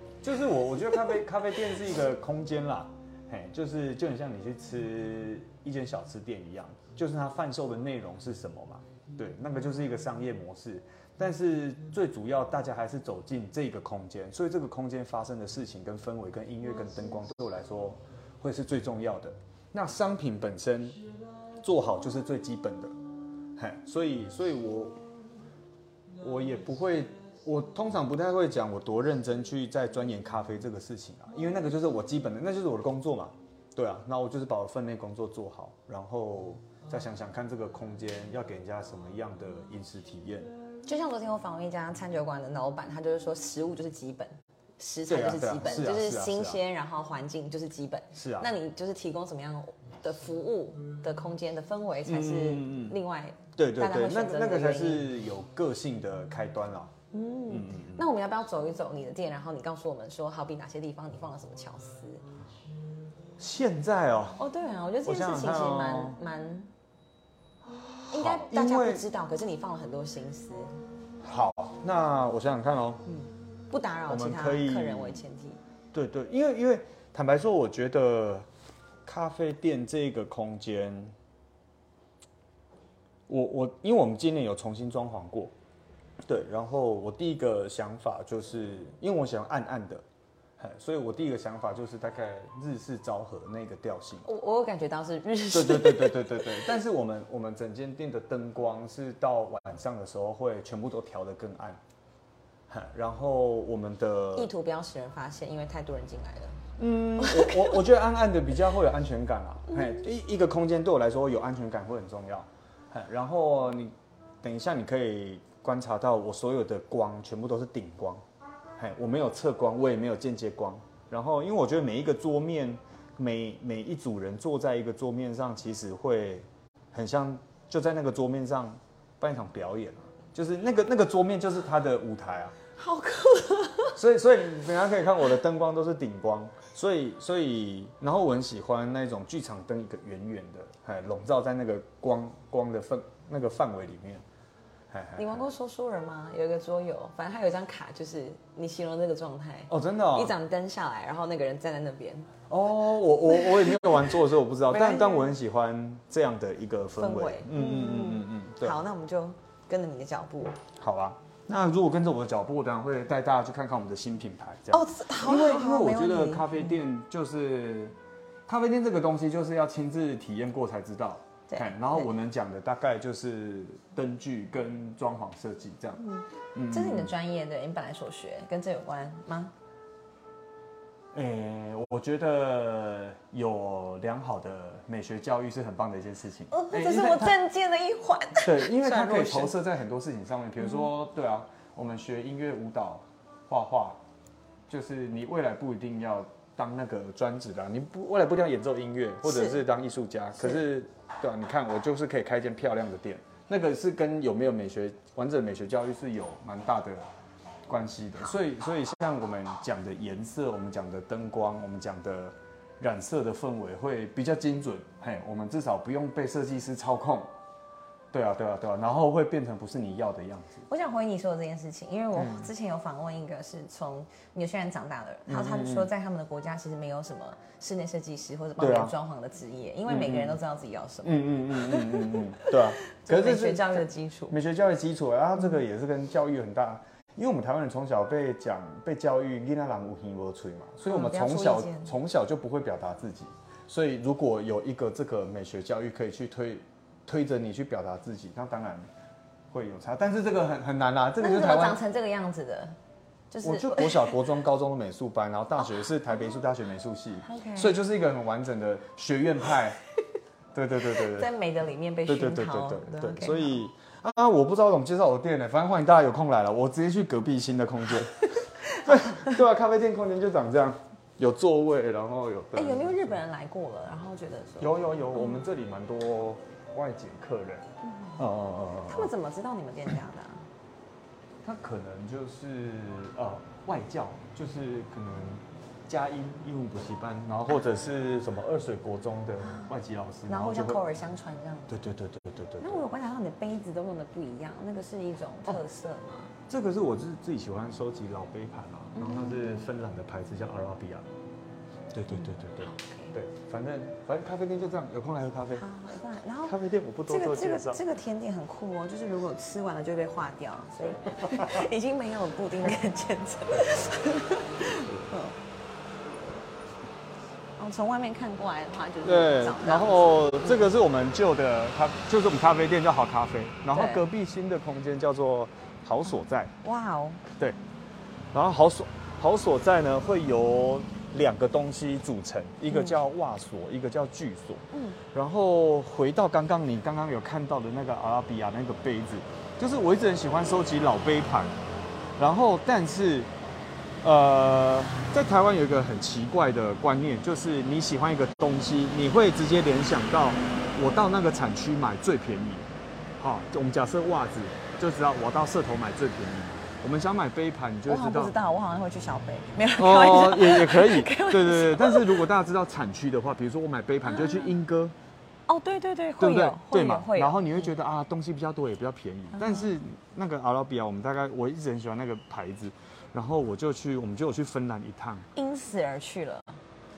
就是我，我觉得咖啡咖啡店是一个空间啦，嘿，就是就很像你去吃一间小吃店一样，就是它贩售的内容是什么嘛，对，那个就是一个商业模式。但是最主要，大家还是走进这个空间，所以这个空间发生的事情、跟氛围、跟音乐、跟灯光，对我来说会是最重要的。那商品本身做好就是最基本的，嘿，所以，所以我我也不会，我通常不太会讲我多认真去在钻研咖啡这个事情啊，嗯因为那个就是我基本的，那就是我的工作嘛。对啊，那我就是把我分内工作做好，然后再想想看这个空间要给人家什么样的饮食体验。就像昨天我访问一家餐酒馆的老板，他就是说食物就是基本，食材对啊就是基本，对啊是啊就是啊是啊新鲜，然后环境就是基本。是啊那，你就是提供什么样的服务的空间的氛围才是嗯嗯另外。对对大家会对，那选择的个那个才原因是有个性的开端啦。那我们要不要走一走你的店，然后你告诉我们说，好比哪些地方你放了什么巧思？现在哦，哦，对啊，我觉得这件事情我其想实想看蛮哦蛮，应该大因家不为知道，可是你放了很多心思，好，那我想想看哦。不打扰我们其他可以客人为前提。对对，因为因为坦白说，我觉得咖啡店这个空间，我我因为我们今年有重新装潢过，对，然后我第一个想法就是，因为我喜欢暗暗的，嘿所以我第一个想法就是大概日式昭和那个调性。我我有感觉到是日式对对对对对对对。但是我们我们整间店的灯光是到晚上的时候会全部都调得更暗，嘿然后我们的意图不要使人发现，因为太多人进来了。嗯，我我我觉得暗暗的比较会有安全感啦。嘿，一一个空间对我来说有安全感会很重要。嘿，然后你等一下你可以观察到我所有的光全部都是顶光，嘿，我没有侧光，我也没有间接光。然后因为我觉得每一个桌面，每每一组人坐在一个桌面上，其实会很像就在那个桌面上办一场表演啊，就是那个那个桌面就是他的舞台啊。好酷！啊所以，所以你等一下可以看我的灯光都是顶光，所以，所以，然后我很喜欢那种剧场灯一个圆圆的，哎，笼罩在那个光光的氛那个范围里面。哎哎你玩过说书人吗？有一个桌游，反正它有一张卡，就是你形容这个状态，哦，真的哦一，盏灯下来，然后那个人站在那边，哦，我我我也没有玩做，所以我不知道， 没关但系但我很喜欢这样的一个氛氛围围。嗯嗯嗯嗯嗯，对，好，那我们就跟着你的脚步。好啊。那如果跟着我的脚步，我当然会带大家去看看我们的新品牌，这样。哦，这好，因为好因为好我没觉问得题。咖啡店就是咖啡店这个东西，就是要亲自体验过才知道。对哎然后我能讲的大概就是灯具跟装潢设计这样。嗯这是嗯你的专业，对你本来所学跟这有关吗？诶、我觉得有良好的美学教育是很棒的一件事情。哦，诶这是因为我证件的一环。对，因为它算可以入选嗯投射在很多事情上面，比如说，对啊，我们学音乐、舞蹈、画画，就是你未来不一定要当那个专职的啊，你不未来不一定要演奏音乐，或者是是当艺术家。可是，对啊，你看我就是可以开一间漂亮的店，那个是跟有没有美学完整的美学教育是有蛮大的关系的。所以，所以像我们讲的颜色，我们讲的灯光，我们讲的。染色的氛围会比较精准，嘿，我们至少不用被设计师操控，对啊，对啊，对啊，然后会变成不是你要的样子。 我想回你说的这件事情，因为我嗯之前有访问一个是从纽西兰长大的人，然后嗯他说在他们的国家其实没有什么室内设计师或者帮对啊嗯人装潢的职业，因为每个人都知道自己要什么，嗯嗯嗯嗯嗯嗯，对啊。可这是是美这学是教育的基础。美学教育基础啊，然后这个也是跟教育很大，因为我们台湾人从小被讲被教育囡仔人无听无吹嘛，所以我们嗯不要从说小意见从小就不会表达自己，所以如果有一个这个美学教育可以去推推着你去表达自己，那当然会有差，但是这个很很难啦、啊这那个你是怎台么湾长。成这个样子的？就是我就国小、国中、高中的美术班，然后大学是台北艺术大学美 术系 OK 所以就是一个很完整的学院派。对对对对对，在美的里面被对熏对对陶对对对， OK，所以啊，我不知道怎么介绍我的店呢，反正欢迎大家有空来了，我直接去隔壁新的空 间。对对啊，咖啡店空间就长这样，有座位，然后有好哎、有没有日本人来过了，然后觉得说有有有，我们这里蛮多外籍客人。哦哦哦嗯他哦，们怎么知道你们店家的啊、嗯他可能就是呃外教，就是可能。佳音义务补习班，然后或者是什么二水国中的外籍老师，然后就像会口耳相传这样子。对对对对对对那对。我有观察到你的杯子都弄得不一样，那个是一种特色吗？这个是我自自己喜欢收集老杯盘啊，嗯然后它是芬兰的牌子叫阿拉比亚。对对对对对对，反正反正咖啡店就这样，有空来喝咖啡。啊，没办法。然后咖啡店我不多这个做这介个绍。这个甜点很酷哦，就是如果吃完了就会被化掉，所 以 已经没有布丁跟千层。嗯哦，从外面看过来的话，就是对长，这然样后这个是我们旧的咖，就是我们咖啡店叫好咖啡，然后对隔壁新的空间叫做好所在，哇哦，对，然后好所好所在呢会由两个东西组成，一个叫袜所，一个叫聚所。嗯，然后回到刚刚你刚刚有看到的那个阿拉比亚那个杯子，就是我一直很喜欢收集老杯盘，然后但是，呃，在台湾有一个很奇怪的观念，就是你喜欢一个东西，你会直接联想到我到那个产区买最便宜，好，我们假设袜子就知道我到社头买最便宜，我们想买杯盘你就我会好像知不道知。道，我 好像会去小杯，没有开玩哦笑，。也也可以， 开玩对笑对对。但是如果大家知道产区的话，比如说我买杯盘就会去啊英歌，哦，对对对，对会不对有？会对有嘛？会有。嗯然后你会觉得啊，东西比较多也比较便宜。但是那个阿拉比亚，我们大概我一直很喜欢那个牌子，然后我就去，我们就有去芬兰一趟。因此而去了，